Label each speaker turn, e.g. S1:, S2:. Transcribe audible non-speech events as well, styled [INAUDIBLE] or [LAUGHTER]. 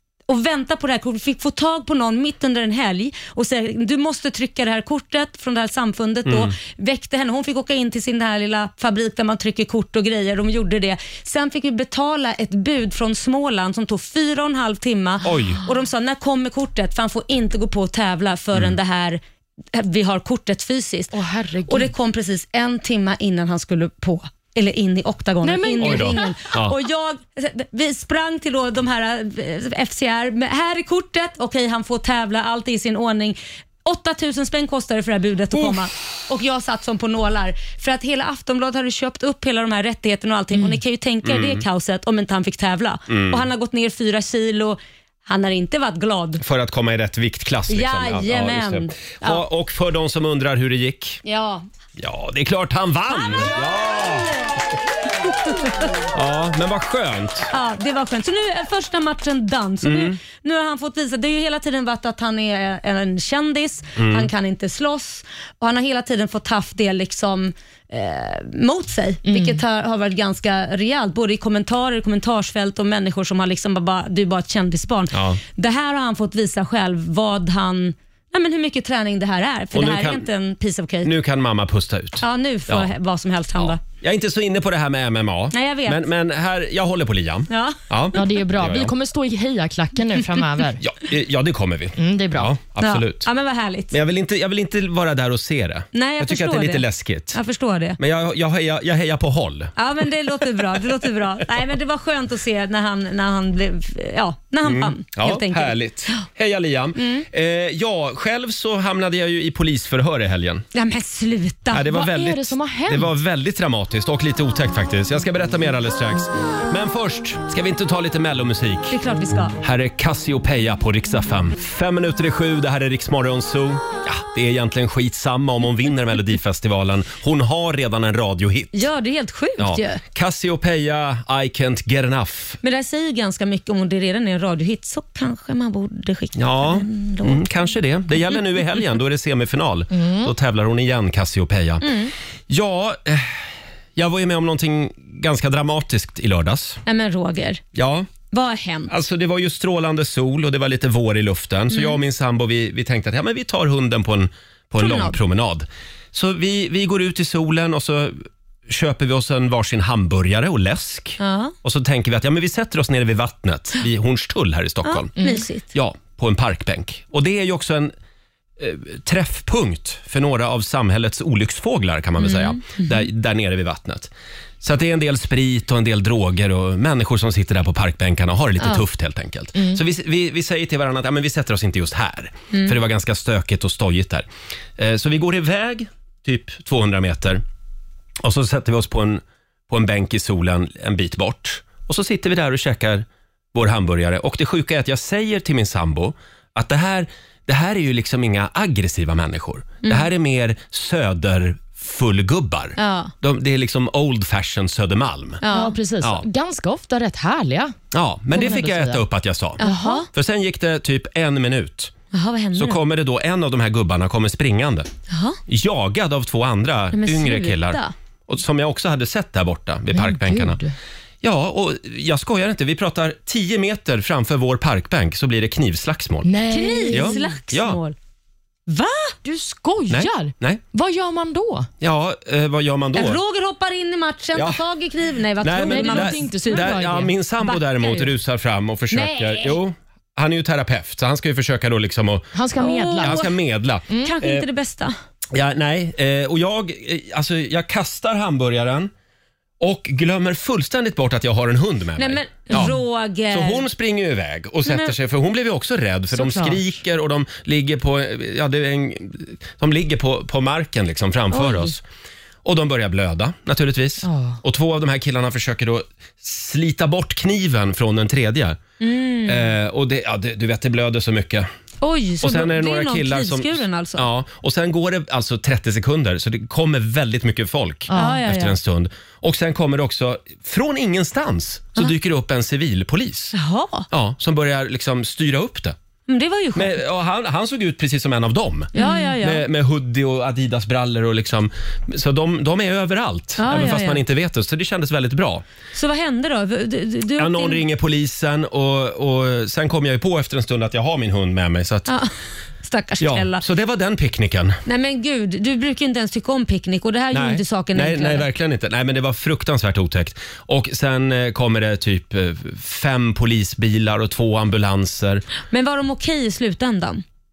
S1: och vänta på det här kortet. Fick få tag på någon mitt under en helg och säga du måste trycka det här kortet från det här samfundet. Då väckte henne. Hon fick åka in till sin där lilla fabrik där man trycker kort och grejer. De gjorde det. Sen fick vi betala ett bud från Småland som tog fyra och en halv timme.
S2: Oj.
S1: Och de sa när kommer kortet? För han får inte gå på och tävla förrän det här vi har kortet fysiskt.
S3: Åh, herregud.
S1: Och det kom precis en timme innan han skulle på eller in i
S3: Nej,
S1: oktagonen,
S3: men
S1: in i
S3: Oj då.
S1: ringen.
S2: Ja.
S1: Och jag, vi sprang till då de här eh, FCR. Men Här är kortet, okej han får tävla, allt är i sin ordning. 8000 spänn kostade det för det här budet att komma och jag satt som på nålar. För att hela Aftonbladet hade köpt upp hela de här rättigheterna och allting och
S3: Mm.
S1: ni kan ju tänka er det kaoset om inte han fick tävla. Och han har gått ner fyra kilo. Han har inte varit glad.
S2: För att komma i rätt viktklass. Liksom.
S1: Jajamän.
S2: just det.
S1: Ja.
S2: Ja, och för de som undrar hur det gick.
S1: [LAUGHS] Ja,
S2: Ja, det är klart han vann! Ja. ja, men vad skönt.
S1: Ja, det var skönt. Så nu är första matchen done. Så
S2: Mm.
S1: nu, nu har han fått visa. Det har ju hela tiden varit att han är en kändis,
S2: Mm.
S1: han kan inte slåss och han har hela tiden fått haft det liksom eh, mot sig, vilket har, har varit ganska rejält. Både i kommentarer, kommentarsfält och människor som har liksom bara, bara, du är bara ett kändisbarn.
S2: Ja.
S1: Det här har han fått visa själv, vad han, nej men hur mycket träning det här är. För
S2: Och
S1: det
S2: nu
S1: här
S2: kan-
S1: är inte en piece of cake.
S2: Nu kan mamma pusta ut.
S1: Ja, nu får
S2: Ja.
S1: vad som helst hända.
S2: Jag är inte så inne på det här med MMA.
S1: Nej, jag vet.
S2: Men, men här, jag håller på Liam.
S1: Ja.
S3: Ja, det är bra.
S2: gör
S3: Vi
S2: jag.
S3: kommer stå i hejaklacken nu framöver.
S2: Ja, eh, [LAUGHS] ja, det kommer vi.
S3: Mm, det är bra.
S2: Ja, absolut.
S1: Ja. ja, men vad härligt.
S2: Men jag vill, inte, jag vill inte vara där och se det.
S1: Nej, jag
S2: tycker att det är
S1: förstår
S2: lite
S1: det.
S2: läskigt.
S1: Jag förstår det.
S2: Men jag, jag, hejar, jag hejar på håll.
S1: Ja men det låter bra. Det låter bra. Nej men det var skönt att se när han, när han blev, ja, när han vann
S2: Mm. Ja,
S1: helt enkelt.
S2: härligt. Heja Liam.
S3: Mm.
S2: Eh, ja, själv så hamnade jag ju i polisförhör i helgen.
S1: Ja men sluta.
S2: Ja, det var
S3: Ah, Vad är
S2: väldigt,
S3: det som har hänt?
S2: Det var väldigt dramatiskt och lite otäckt faktiskt. Jag ska berätta mer alldeles strax. Men först, ska vi inte ta lite mellomusik?
S1: Det är klart vi ska.
S2: Här är Cassiopeia på riksdag 5. Fem minuter i sju, det här är Riksmorgon Zoo. Ja, det är egentligen skitsamma om hon vinner Melodifestivalen. Hon har redan en radiohit.
S1: Ja det är helt sjukt
S2: Ja.
S1: ju.
S2: Cassiopeia, I can't get enough.
S1: Men det här säger ju ganska mycket om det redan är en radiohit så kanske man borde skicka
S2: Ja,
S1: den då.
S2: mm, kanske det. Det gäller nu i helgen, då är
S1: [LAUGHS]
S2: det semifinal.
S1: Mm.
S2: Då tävlar hon igen, Cassiopeia. Ja, eh, jag var ju med om någonting ganska dramatiskt i lördags.
S1: Nej men Roger,
S2: Ja,
S1: vad har hänt?
S2: Alltså det var ju strålande sol och det var lite vår i luften.
S1: Mm.
S2: Så jag och min sambo vi, vi tänkte att ja, men vi tar hunden på en, på en
S1: Promenad.
S2: lång promenad. Så vi, vi går ut i solen och så köper vi oss en varsin hamburgare och läsk.
S1: Ja,
S2: Och så tänker vi att ja, men vi sätter oss nere vid vattnet vid Hornstull här i Stockholm.
S1: mysigt.
S2: Ja, på en parkbänk. Och det är ju också en eh, träffpunkt för några av samhällets olycksfåglar kan man väl säga. Där, där nere vid vattnet. Så att det är en del sprit och en del droger och människor som sitter där på parkbänkarna och har det lite tufft helt enkelt. Så vi, vi, vi säger till varandra att ja, men vi sätter oss inte just här. För det var ganska stökigt och stojigt där. Eh, Så vi går iväg typ 200 meter och så sätter vi oss på en, på en bänk i solen en bit bort. Och så sitter vi där och käkar vår hamburgare. Och det sjuka är att jag säger till min sambo att det här, det här är ju liksom inga aggressiva människor.
S1: Mm.
S2: Det här är mer söderfullgubbar.
S1: Ja.
S2: De, det är liksom old fashion Södermalm. Ja,
S3: Ja, precis.
S2: Ja.
S3: Ganska ofta rätt härliga.
S2: men det
S3: man ändå
S2: fick jag äta
S3: säga.
S2: upp att jag sa.
S1: Jaha,
S2: För sen gick det typ en minut.
S1: Jaha vad hände
S2: Så
S1: då?
S2: kommer det då en av de här gubbarna kommer springande.
S1: Jaha.
S2: Jagad av två andra
S1: men
S2: yngre
S1: sluta.
S2: killar. Och som jag också hade sett där borta vid parkbänkarna.
S3: Gud.
S2: Ja, och jag skojar inte. Vi pratar 10 meter framför vår parkbänk så blir det knivslagsmål.
S3: Nej,
S2: Ja.
S1: Knivslagsmål? Va?
S3: du
S2: Nej.
S3: skojar!
S2: Nej.
S3: Vad gör man då?
S2: Ja, eh, vad gör man då?
S1: Roger hoppar in i matchen,
S2: Ja.
S1: tar tag i kniven. Nej vad
S2: Nej,
S1: tror
S2: men
S1: du? Man
S2: där-
S1: måste inte
S3: så
S2: där,
S3: bra
S2: ja,
S3: idé.
S2: min sambo
S1: Backar
S2: däremot
S1: ju.
S2: rusar fram och försöker.
S1: Nej.
S2: Jo, han är ju terapeut så han ska ju försöka då liksom att
S3: Han ska medla.
S2: Ja, han ska medla.
S1: Kanske inte det bästa.
S2: Ja, nej, eh, och jag, eh, alltså, jag kastar hamburgaren och glömmer fullständigt bort att jag har en hund med
S1: Nej
S2: mig.
S1: men
S2: Ja.
S1: Roger.
S2: Så hon springer ju iväg och sätter sig, för hon blev ju också rädd för de
S3: Såklart.
S2: skriker och de ligger på, ja, det är en, de ligger på, på marken liksom framför
S3: Oj.
S2: oss. Och de börjar blöda naturligtvis.
S3: Ja.
S2: Och två av de här killarna försöker då slita bort kniven från den tredje. Eh, och det, ja, det, du vet, det blöder så mycket.
S1: Oj, Mm. så
S2: Och sen
S1: då-
S2: är det
S1: ju
S2: några
S1: någon
S2: killar som...
S1: knivskuren alltså?
S2: Ja, och sen går det alltså 30 sekunder så det kommer väldigt mycket folk
S1: Ja, ja,
S2: efter
S1: ja.
S2: en stund. Och sen kommer det också, från
S1: Ah.
S2: ingenstans, så dyker det upp en civilpolis.
S1: Jaha,
S2: Ja, som börjar liksom styra upp det.
S1: Men det var ju skönt.
S2: Men, ja, han, han såg ut precis som en av dem.
S1: Ja, ja, ja.
S2: Med, med hoodie och Adidas-brallor. Och liksom. Så de, de är överallt,
S1: Ja,
S2: även
S1: ja,
S2: fast
S1: ja.
S2: man inte vet det. Så det kändes väldigt bra.
S1: Så vad hände då? Du, du, du
S2: Ja,
S1: åkte
S2: någon
S1: in-
S2: ringer polisen och, och sen kom jag ju på efter en stund att jag har min hund med mig. Så, att,
S1: Ja, [LAUGHS] stackars
S2: ja,
S1: Kella.
S2: så det var den picknicken.
S1: Nej men gud, du brukar ju inte ens tycka om picknick och det här gjorde inte saken
S2: nej,
S1: enklare.
S2: nej, verkligen inte. Nej, men det var fruktansvärt otäckt. Och sen eh, kommer det typ eh, fem polisbilar och två ambulanser.
S1: Men var de okej i slutändan?